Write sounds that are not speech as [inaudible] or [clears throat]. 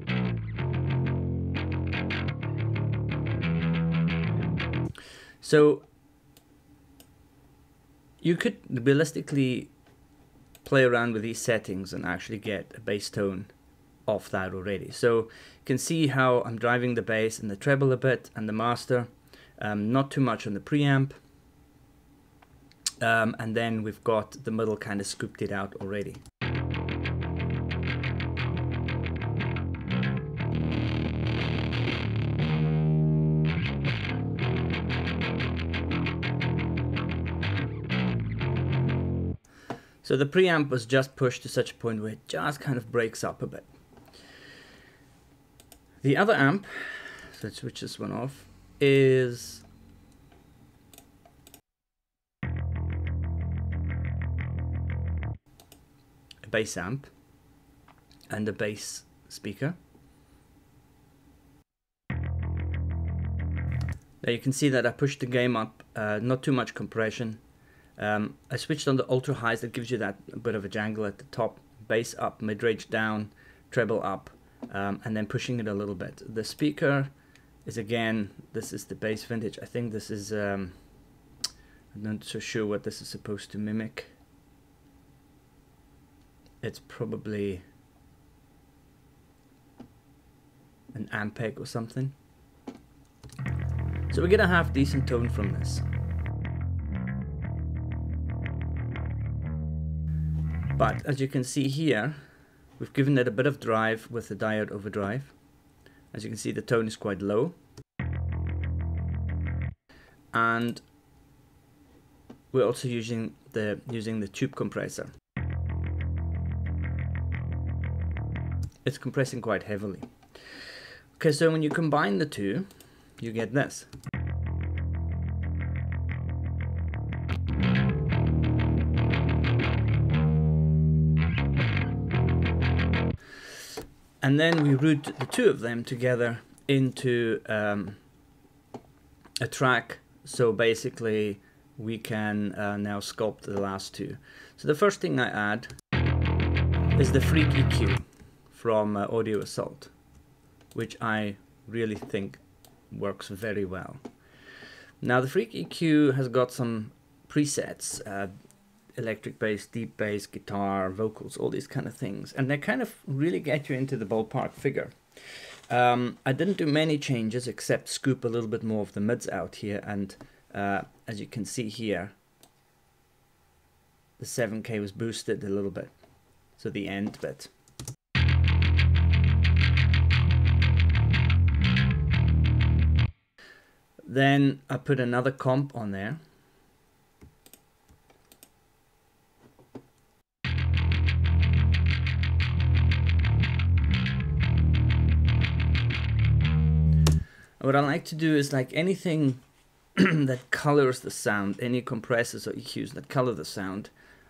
So you could realistically play around with these settings and actually get a bass tone off that already. So you can see how I'm driving the bass and the treble a bit and the master, um, not too much on the preamp. Um, and then we've got the middle kind of scooped it out already. So the preamp was just pushed to such a point where it just kind of breaks up a bit. The other amp, so let's switch this one off, is a bass amp and a bass speaker. Now you can see that I pushed the gain up, uh, not too much compression, um, I switched on the ultra highs that gives you that bit of a jangle at the top, bass up, mid range down, treble up, um, and then pushing it a little bit. The speaker is again, this is the bass vintage. I think this is, um, I'm not so sure what this is supposed to mimic. It's probably an Ampeg or something. So we're gonna have decent tone from this. But as you can see here, we've given it a bit of drive with the diode overdrive. As you can see, the tone is quite low. And we're also using the using the tube compressor. It's compressing quite heavily. Okay, so when you combine the two, you get this. And then we route the two of them together into um, a track. So basically we can uh, now sculpt the last two. So the first thing I add is the Freak EQ from uh, Audio Assault which I really think works very well. Now the Freak EQ has got some presets. Uh, electric bass, deep bass, guitar, vocals, all these kind of things. And they kind of really get you into the ballpark figure. Um, I didn't do many changes except scoop a little bit more of the mids out here. And uh, as you can see here, the 7K was boosted a little bit. So the end bit. Then I put another comp on there what I like to do is like anything [clears throat] that colors the sound, any compressors or EQs that color the sound,